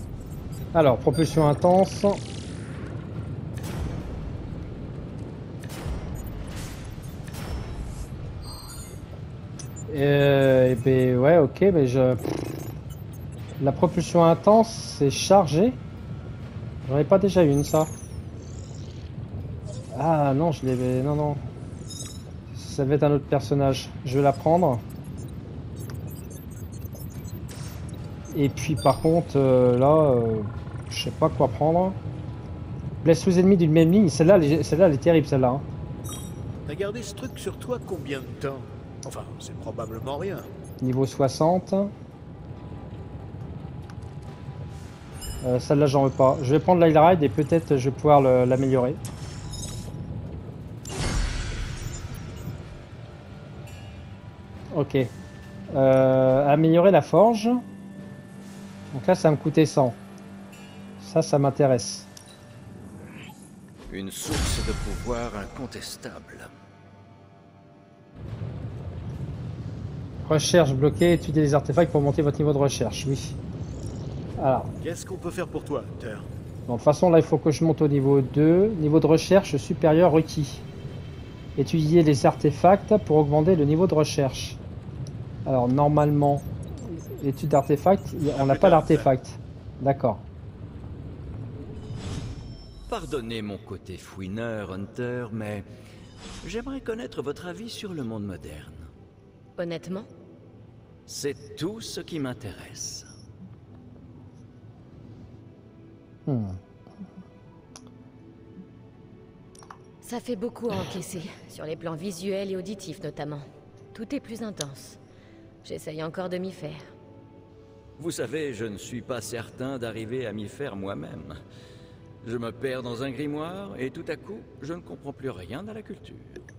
Alors, propulsion intense. Euh, eh ben ouais, ok, mais je... La propulsion intense, c'est chargé J'en ai pas déjà une, ça Ah non, je l'ai... Non, non. Ça va être un autre personnage. Je vais la prendre. Et puis par contre, euh, là, euh, je sais pas quoi prendre. Blesse sous ennemis d'une même ligne. Celle-là, elle est- celle-là, elle est terrible, celle-là. hein. T'as gardé ce truc sur toi combien de temps? Enfin, c'est probablement rien. Niveau 60. Euh, Celle-là, j'en veux pas. Je vais prendre l'Ail Ride et peut-être je vais pouvoir l'améliorer. Ok. Euh, améliorer la forge. Donc là, ça va me coûter 100. Ça, ça m'intéresse. Une source de pouvoir incontestable. Recherche bloquée, étudier les artefacts pour monter votre niveau de recherche. Oui. Alors, Qu'est-ce qu'on peut faire pour toi, Hunter Bon, de toute façon, là, il faut que je monte au niveau 2. Niveau de recherche supérieur requis. Étudier les artefacts pour augmenter le niveau de recherche. Alors, normalement, étude a- on n'a pas d'artefact. D'accord. Pardonnez mon côté fouineur, Hunter, mais j'aimerais connaître votre avis sur le monde moderne. Honnêtement, C'est tout ce qui m'intéresse. Hmm. ça fait beaucoup à encaisser, sur les plans visuels et auditifs notamment. Tout est plus intense. J'essaye encore de m'y faire. Vous savez, je ne suis pas certain d'arriver à m'y faire moi-même. Je me perds dans un grimoire et tout à coup, je ne comprends plus rien à la culture.